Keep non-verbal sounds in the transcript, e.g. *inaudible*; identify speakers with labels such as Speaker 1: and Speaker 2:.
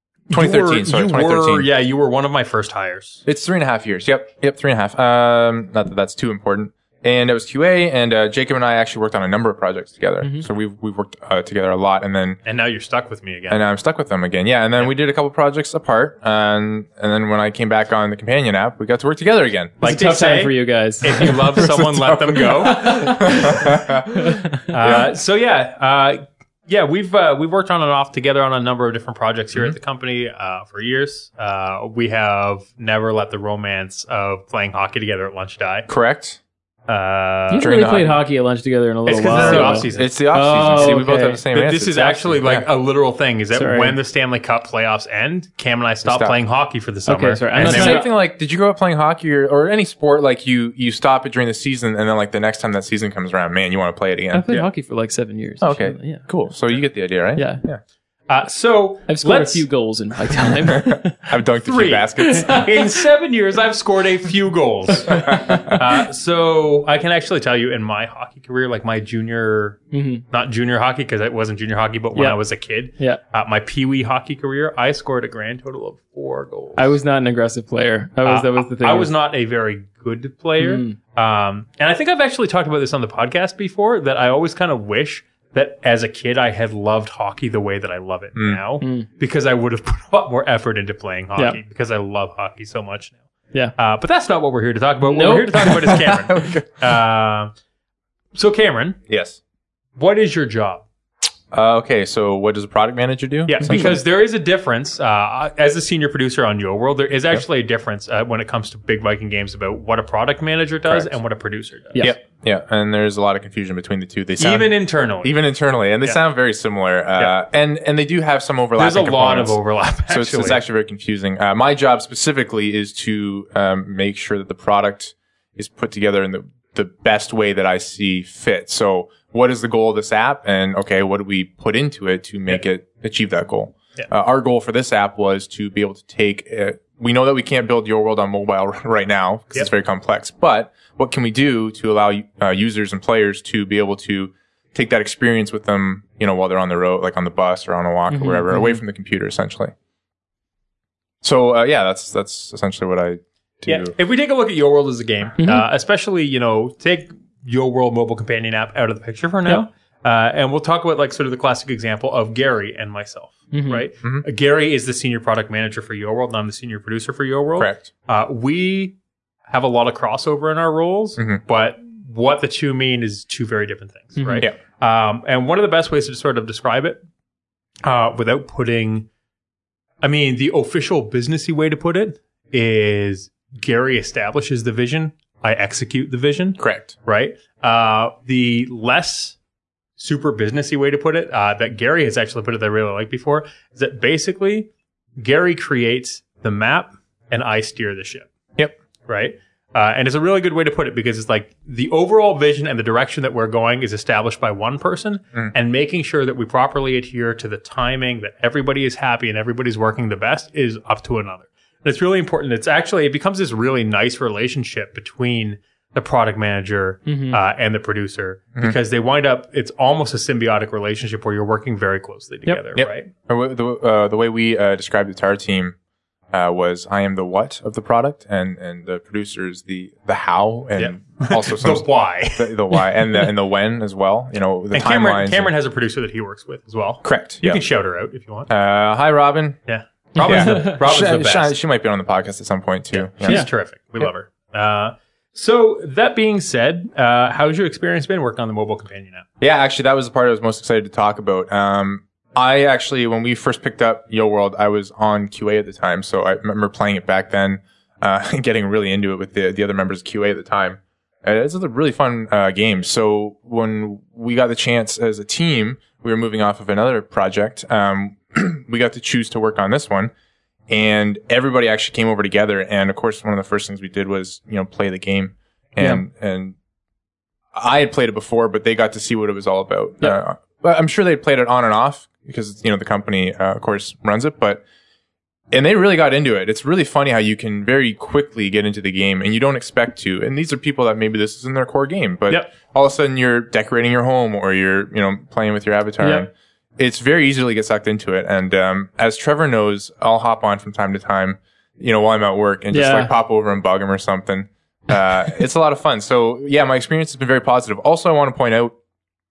Speaker 1: 2013.
Speaker 2: You
Speaker 1: sorry,
Speaker 2: were- you
Speaker 1: 2013.
Speaker 2: were- yeah, you were one of my first hires.
Speaker 1: It's three and a half years. Yep, yep, three and a half. Um, not that that's too important. And it was QA, and uh, Jacob and I actually worked on a number of projects together.
Speaker 2: Mm-hmm.
Speaker 1: So we've we've worked uh, together a lot, and then
Speaker 2: And now you're stuck with me again.
Speaker 1: and I'm stuck with them again. Yeah, and then we did a couple projects apart, and and then when I came back on the companion app, we got to work together again.
Speaker 3: It's
Speaker 2: like *laughs*
Speaker 3: a
Speaker 2: they
Speaker 3: tough
Speaker 2: say,
Speaker 3: time for you guys.
Speaker 2: If you
Speaker 3: *laughs*
Speaker 2: love someone, let them go. Uh, so yeah, uh, yeah, we've uh, we've worked on and off together on a number of different projects
Speaker 1: Mm-hmm.
Speaker 2: here at the company uh, for years. Uh, we have never let the romance of playing hockey together at lunch die.
Speaker 1: *laughs* Correct.
Speaker 3: you
Speaker 2: Uh,
Speaker 3: haven't
Speaker 1: during
Speaker 3: really
Speaker 1: the
Speaker 3: played
Speaker 1: hockey-
Speaker 3: hockey at lunch together in a
Speaker 2: it's
Speaker 3: little while.
Speaker 2: because it's the
Speaker 1: Wow.
Speaker 2: off season.
Speaker 1: It's the off season.
Speaker 3: Oh,
Speaker 1: See, we both
Speaker 3: okay.
Speaker 1: have the same answer.
Speaker 2: This is
Speaker 1: It's off
Speaker 2: actually
Speaker 1: season.
Speaker 2: like
Speaker 1: Yeah.
Speaker 2: a literal thing. Is that
Speaker 3: Sorry.
Speaker 2: when the Stanley Cup playoffs end, Cam and I stop,
Speaker 1: stop.
Speaker 2: playing hockey for the summer.
Speaker 3: sorry, I'm
Speaker 2: and
Speaker 3: not
Speaker 1: It's the
Speaker 2: then
Speaker 3: saying-
Speaker 1: same thing. Like, did you grow up playing hockey or, or any sport? Like, you you stop it during the season, and then like the next time that season comes around, man, you want to play it
Speaker 3: I
Speaker 1: again.
Speaker 3: played
Speaker 1: Yeah.
Speaker 3: hockey for like seven years.
Speaker 1: Oh, okay,
Speaker 3: Yeah.
Speaker 1: cool. So you get the idea, right?
Speaker 3: Yeah.
Speaker 2: we- uh, so
Speaker 3: I've scored
Speaker 2: let's-
Speaker 3: a few goals in my
Speaker 1: *laughs*
Speaker 3: time.
Speaker 1: *laughs* I've dunked a
Speaker 2: Three.
Speaker 1: few *laughs* baskets.
Speaker 2: in seven years, I've scored a few goals. *laughs* Uh, so I can actually tell you in my hockey career, like my junior,
Speaker 3: Mhm.
Speaker 2: not junior hockey because it wasn't junior hockey, but when
Speaker 3: Yeah.
Speaker 2: I was a kid,
Speaker 3: Yeah.
Speaker 2: uh, my peewee hockey career, I scored a grand total of four goals.
Speaker 3: I was not an aggressive player. That was, that was the thing.
Speaker 2: Uh, I was not a very good player.
Speaker 3: Mm.
Speaker 2: Um, and I think I've actually talked about this on the podcast before that I always kind of wish that as a kid I had loved hockey the way that I love it
Speaker 1: Mm.
Speaker 2: now
Speaker 3: Mm.
Speaker 2: because I would have *laughs* put a lot more effort into playing hockey because I love hockey so much now.
Speaker 3: Yeah.
Speaker 2: Uh, but that's not what we're here to talk about. What
Speaker 3: Nope.
Speaker 2: we're here to talk about
Speaker 3: *laughs*
Speaker 2: is
Speaker 1: *laughs*
Speaker 2: Cameron. uh, so, Cameron,
Speaker 1: yes.
Speaker 2: what is your job?
Speaker 1: Uh, okay. So what does a product manager do?
Speaker 2: Yeah, because there is a difference. Uh, as a senior producer on Your World, there is actually a difference uh, when it comes to big Viking games about what a product manager does
Speaker 1: Correct.
Speaker 2: and what a producer does.
Speaker 3: Yeah.
Speaker 1: Yep. Yeah. And there's a lot of confusion between the two. They sound
Speaker 2: Even internally,
Speaker 1: even internally, and they
Speaker 2: Yeah.
Speaker 1: sound very similar. Uh, And and they do have some overlap.
Speaker 2: there's a lot of overlap. *laughs* Actually.
Speaker 1: So it's, it's actually very confusing. Uh, my job specifically is to um, make sure that the product is put together in the, the best way that I see fit. So what is the goal of this app? And okay, what do we put into it to make it achieve that goal?
Speaker 2: Yeah.
Speaker 1: Uh, our goal for this app was to be able to take, uh, we know that we can't build your world on mobile *laughs* right now because it's
Speaker 2: Yep.
Speaker 1: very complex, but what can we do to allow uh, users and players to be able to take that experience with them, you know, while they're on the road, like on the bus or on a walk
Speaker 2: Mm-hmm.
Speaker 3: Mhm,
Speaker 1: or wherever, away from the computer essentially. So uh, yeah, that's that's essentially what I do.
Speaker 2: Yeah. If we take a look at Your World as a game,
Speaker 1: Mm-hmm.
Speaker 3: Mhm.
Speaker 2: uh, especially you know, take Your World mobile companion app out of the picture for now, uh, and we'll talk about like sort of the classic example of Gary and myself.
Speaker 3: Mhm.
Speaker 2: Right,
Speaker 1: Mhm.
Speaker 2: Uh, Gary is the senior product manager for Your World, and I'm the senior producer for Your World.
Speaker 1: Correct.
Speaker 2: Uh, we have a lot of crossover in our roles,
Speaker 1: Mhm.
Speaker 2: but what the two mean is two very different things,
Speaker 3: Mhm.
Speaker 2: right?
Speaker 1: Yeah.
Speaker 2: Um, and one of the best ways to sort of describe it uh, without putting, I mean, the official businessy way to put it is Gary establishes the vision, I execute the vision,
Speaker 1: Correct.
Speaker 2: right? Uh, the less super businessy way to put it uh, that Gary has actually put it that I really like before is that basically Gary creates the map and I steer the ship.
Speaker 1: Yep.
Speaker 2: Right. Uh, and it's a really good way to put it because it's like the overall vision and the direction that we're going is established by one person
Speaker 1: Mm.
Speaker 2: and making sure that we properly adhere to the timing that everybody is happy and everybody's working the best is up to another. And it's really important. It's actually, it becomes this really nice relationship between the product manager
Speaker 3: Mhm.
Speaker 1: Mm-hmm.
Speaker 2: uh, and the producer because they wind up, it's almost a symbiotic relationship where you're working very closely together,
Speaker 1: Yep.
Speaker 2: right?
Speaker 1: Uh, w- The, uh, the way we uh, described the entire team uh, was I am the what of the product, and, and the producer is the, the how, and
Speaker 2: *laughs*
Speaker 1: also
Speaker 2: So
Speaker 1: some,
Speaker 2: the why.
Speaker 1: the, the why and the and the when as well. You know the
Speaker 2: And Cameron,
Speaker 1: timelines.
Speaker 2: Cameron has a producer that he works with as well.
Speaker 1: correct.
Speaker 2: You
Speaker 1: Yeah.
Speaker 2: can shout her out if you want.
Speaker 1: uh, hi, Robin.
Speaker 2: Yeah.
Speaker 3: Robin's
Speaker 2: the- Robin's
Speaker 1: she,
Speaker 2: the best.
Speaker 1: She, she might be on the podcast at some point too. Yeah.
Speaker 2: She's terrific. We love her. Uh, so that being said, uh, how's your experience been working on the mobile companion app?
Speaker 1: Yeah, actually, that was the part I was most excited to talk about. Um, I actually, when we first picked up Yo World, I was on QA at the time, so I remember playing it back then, uh, *laughs* and getting really into it with the the other members of QA at the time. Uh, it's a really fun uh, game. So when we got the chance as a team, we were moving off of another project. Um, *clears throat* we got to choose to work on this one, and everybody actually came over together. And of course, one of the first things we did was you know play the game, and and I had played it before, but they got to see what it was all about.
Speaker 3: Yeah.
Speaker 1: Uh, but I'm sure they played it on and off because you know the company, uh, of course, runs it. But and they really got into it. It's really funny how you can very quickly get into the game and you don't expect to. And these are people that maybe this isn't their core game, but
Speaker 2: Yep.
Speaker 1: all of a sudden you're decorating your home or you're you know playing with your avatar.
Speaker 3: Yep.
Speaker 1: It's very easily get sucked into it. And um, as Trevor knows, I'll hop on from time to time, you know, while I'm at work and just
Speaker 3: Yeah.
Speaker 1: like pop over and bug him or something. Uh, it's a lot of fun. So yeah, my experience has been very positive. Also, I want to point out